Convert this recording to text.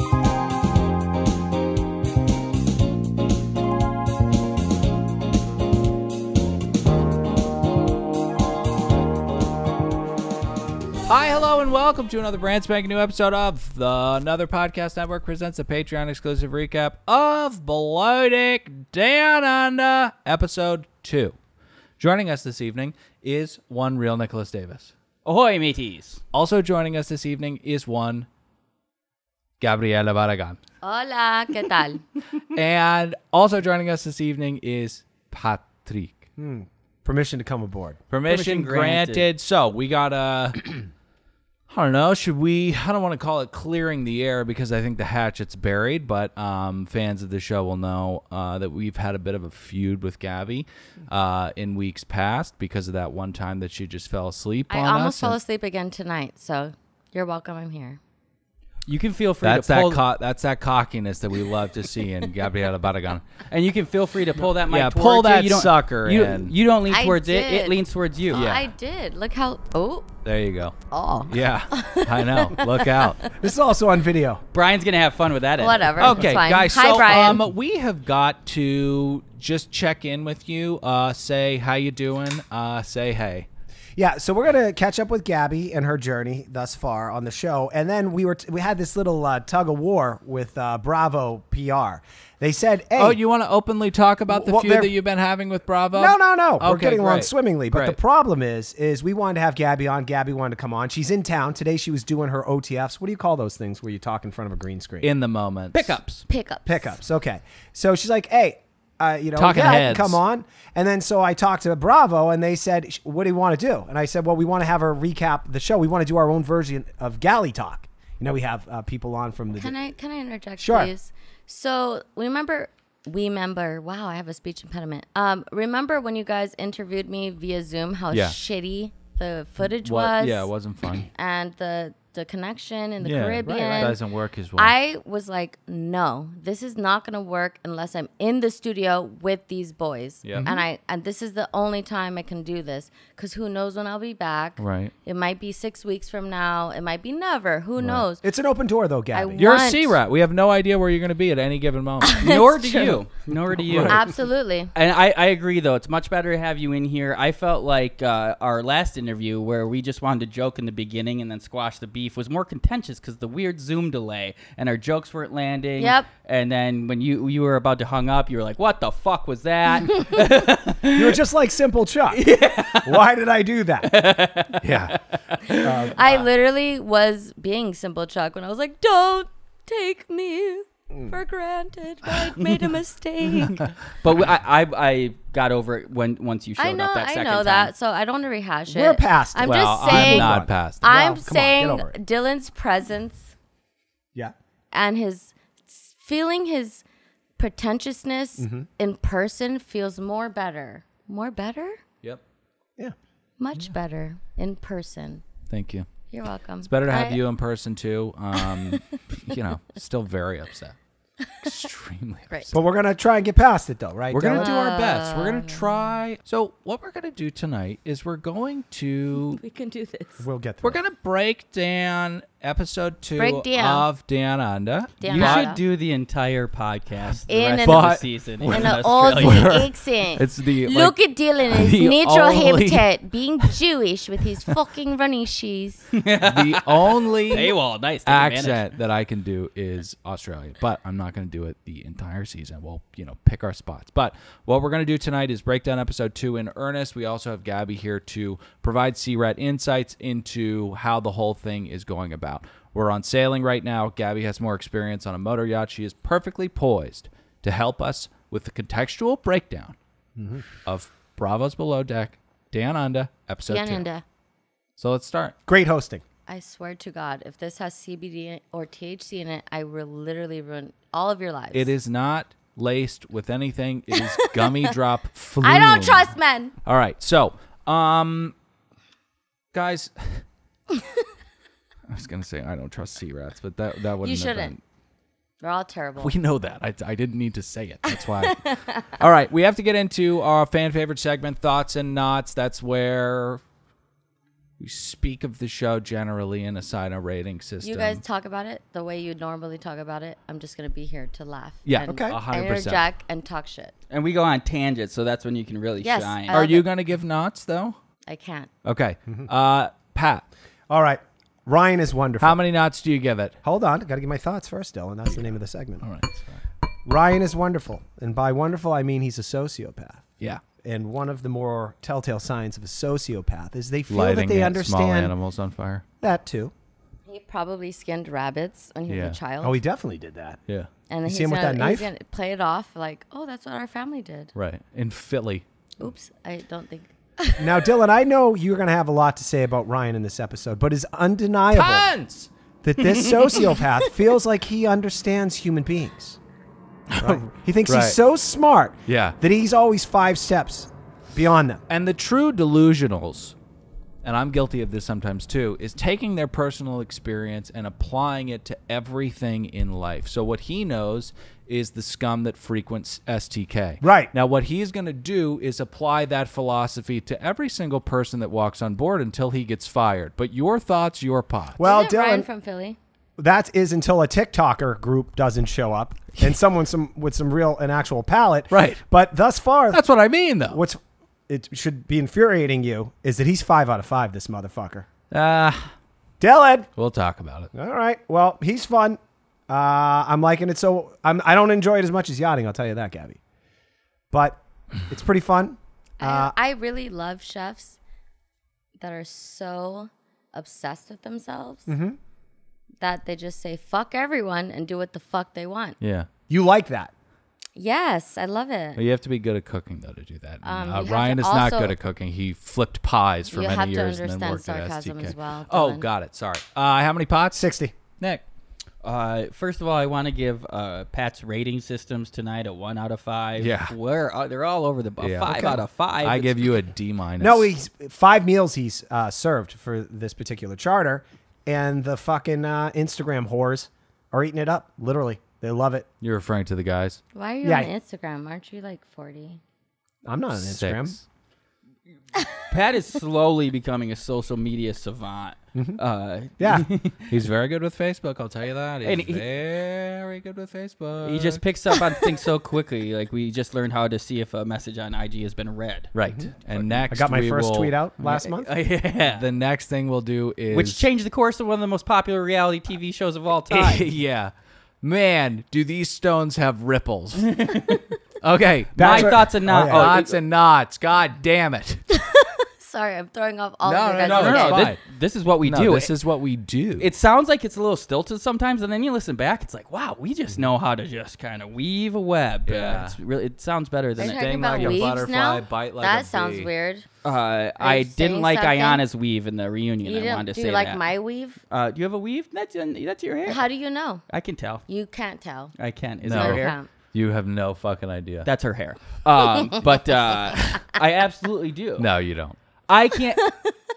Hi, hello, and welcome to another brand spanking new episode of the Another Podcast Network presents a Patreon exclusive recap of Below Down Under, uh, episode two. Joining us this evening is one real Nicholas Davis. Ahoy, mateys. Also joining us this evening is one Gabriela Barragan. Hola, ¿qué tal? and also joining us this evening is Patrick. Hmm. Permission to come aboard. Permission, Permission granted. granted. So we got a. I don't know. Should we? I don't want to call it clearing the air because I think the hatchet's buried. But um, fans of the show will know uh, that we've had a bit of a feud with Gabby uh, in weeks past because of that one time that she just fell asleep I almost fell asleep again tonight, so you're welcome. I'm here. You can feel free That's to pull, that. Co- that's that cockiness that we love to see in Gabriela Barragan. and you can feel free to pull that mic. Yeah, pull you. that you don't, sucker You, in. you don't lean I towards it; it leans towards you. Yeah. I did. Look how. Oh, There you go. oh. Yeah, I know. Look out. This is also on video. Brian's gonna have fun with that. edit. Whatever. Okay, fine. guys. Hi, so Brian. um, we have got to just check in with you. Uh, say how you doing. Uh, say hey. Yeah, so we're gonna catch up with Gabby and her journey thus far on the show, and then we were t- we had this little uh, tug of war with uh, Bravo PR. They said, "Hey, Oh, you want to openly talk about the Well, feud that you've been having with Bravo? No, no, no. We're Okay, getting along swimmingly. But the problem is, is we wanted to have Gabby on. Gabby wanted to come on. She's in town today. She was doing her OTFs. What do you call those things where you talk in front of a green screen? in the moment. Pickups. Pickups. Pickups. Okay. So she's like, hey, uh, you know, Talking yeah, heads. come on. And then so I talked to Bravo, and they said, what do you want to do? And I said, well, we want to have a recap the show. We want to do our own version of Galley Talk. You know, we have uh, people on from the. Can I can I interject, Sure. please? So we remember, we remember. Wow, I have a speech impediment. Um, remember when you guys interviewed me via Zoom? How Yeah. shitty the footage What? was. Yeah, it wasn't fun. and the the connection in the yeah, Caribbean. doesn't work as well. I was like, no, this is not gonna work unless I'm in the studio with these boys. Yep. And I and this is the only time I can do this because who knows when I'll be back. Right. It might be six weeks from now. It might be never. Who knows? It's an open door, though, Gabby. I You're a want- sea rat. We have no idea where you're going to be at any given moment. Nor do true. you. Nor do you. Absolutely. And I, I agree, though. It's much better to have you in here. I felt like uh, our last interview, where we just wanted to joke in the beginning and then squash the beef, was more contentious because the weird Zoom delay and our jokes weren't landing. Yep. And then when you you were about to hung up, you were like, "What the fuck was that?" You were just like Simple Chuck. Why did I do that? yeah. I literally was being simple Chuck when I was like, don't take me. For granted. I made a mistake. but we, I, I I got over it when once you showed I know, up that I second know time. that. So I don't want to rehash it. We're past it. I'm well, just saying. I'm not past. it. I'm Well, come on, get saying over it. Dylan's presence Yeah. and his feeling his pretentiousness Mm-hmm. in person feels more better. More better? Yep. Yeah. Much better in person. Thank you. You're welcome. It's better to have I- you in person too. Um, you know, still very upset. Extremely Great. upset. But we're going to try and get past it, though, right? We're gonna do our best. We're gonna um, try. So what we're gonna do tonight is we're going to We can do this. We'll get through we're it. gonna break down episode two Break down. of Dan Under. Down You But- should do the entire podcast the In rest an- of the season In in an Australia. Aussie accent. It's the like, Look at Dylan in his natural only- habitat, being Jewish with his fucking running shoes. the only AWOL, nice. take advantage. accent that I can do is Australian, but I'm not going to do it the entire season. We'll, you know, pick our spots. But what we're going to do tonight is break down episode two in earnest. We also have Gabby here to provide CRAT insights into how the whole thing is going about. We're on sailing right now. Gabby has more experience on a motor yacht. She is perfectly poised to help us with the contextual breakdown of Bravos Below Deck, Dan Under, episode two. Yananda, So let's start. Great hosting. I swear to God, if this has CBD or THC in it, I will literally ruin all of your lives. It is not laced with anything. It is gummy drop flume. I don't trust men. All right. So, um, guys, I was gonna say I don't trust sea rats, but that that wouldn't. You have shouldn't. They're all terrible. We know that. I, I didn't need to say it. That's why. All right, we have to get into our fan favorite segment, thoughts and knots. That's where we speak of the show generally and assign a rating system. you guys talk about it the way you normally talk about it. I'm just gonna be here to laugh. Yeah, and, okay. a hundred and percent. interject and talk shit. And we go on tangents, so that's when you can really Yes, shine. I Are you it. gonna give knots though? I can't. Okay. Mm-hmm. Uh, Pat, All right. Ryan is wonderful. how many knots do you give it? Hold on. Got to get my thoughts first, Dylan. That's the name of the segment. All right. Ryan is wonderful. And by wonderful, I mean he's a sociopath. Yeah. And one of the more telltale signs of a sociopath is they feel Lighting that they an- small animals on fire. that too. He probably skinned rabbits when he Yeah. was a child. Oh, he definitely did that. Yeah. and you he's see him with gonna, that he's knife? gonna play it off like, oh, that's what our family did. Right. In Philly. Oops, I don't think. Now, Dylan, I know you're going to have a lot to say about Ryan in this episode, but it's undeniable Tons. that this sociopath feels like he understands human beings. Right? He thinks Right. he's so smart Yeah. that he's always five steps beyond them. And the true delusionals, and I'm guilty of this sometimes too, is taking their personal experience and applying it to everything in life. So what he knows is the scum that frequents STK. Right. Now what he's going to do is apply that philosophy to every single person that walks on board until he gets fired. But your thoughts, your pot. Well, Isn't Ryan Dylan, from Philly? that is until a TikToker group doesn't show up and someone some with some real and actual palate. Right. But thus far, That's what I mean though. what's it should be infuriating you is that he's five out of five. This motherfucker, Ah, Dylan. we'll talk about it. All right. Well, he's fun. Uh, I'm liking it. So I'm, I don't enjoy it as much as yachting. I'll tell you that, Gabby. But it's pretty fun. Uh, I, I really love chefs that are so obsessed with themselves Mm-hmm. that they just say fuck everyone and do what the fuck they want. Yeah. you like that? Yes, I love it. But you have to be good at cooking though to do that. Um, Uh, Ryan to is not good at cooking. He flipped pies for many years and then understand worked at sarcasm STK. as well, oh, got it. Sorry. Uh, how many pots? Sixty. Nick. Uh, first of all, I want to give uh, Pat's rating systems tonight a one out of five. Yeah. We're, uh, they're all over the a Yeah. five Okay. out of five. I It's- give you a D minus. No, he's five meals he's uh, served for this particular charter, and the fucking uh, Instagram whores are eating it up. Literally, they love it. You're referring to the guys. Why are you Yeah. on Instagram? Aren't you like 40? I'm not on Instagram. Six. Pat is slowly becoming a social media savant. Uh, Yeah, He's very good with Facebook. I'll tell you that. He's And he- very good with Facebook. he just picks up on things so quickly. Like we just learned how to see if a message on IG has been read. right. And I next, I got my first will- tweet out last month. Yeah. The next thing we'll do is Which changed the course of one of the most popular reality TV shows of all time. yeah, man, do these stones have ripples? okay, My what- thoughts and not. oh, yeah. oh, knots and knots. God damn it! Sorry, I'm throwing off all No, of your no, guys' no, no, it's no. This, this is what we No, do. this is what we do. it sounds like it's a little stilted sometimes, and then you listen back, it's like, wow, we just know how to just kind of weave a web. Yeah. it's really, it sounds better Are than you it. talking Sting about like a butterfly, now? bite like that a sounds bee. weird. Uh, I didn't like something? Ayana's weave in the reunion. You I don't wanted to do say you like that. my weave? Uh, do you have a weave? That's in, that's your hair. How do you know? I can tell. You can't tell. I can't. Is No. it her You hair? can't. you have no fucking idea. That's her hair. Um, but uh, I absolutely do. no, you don't. I can't.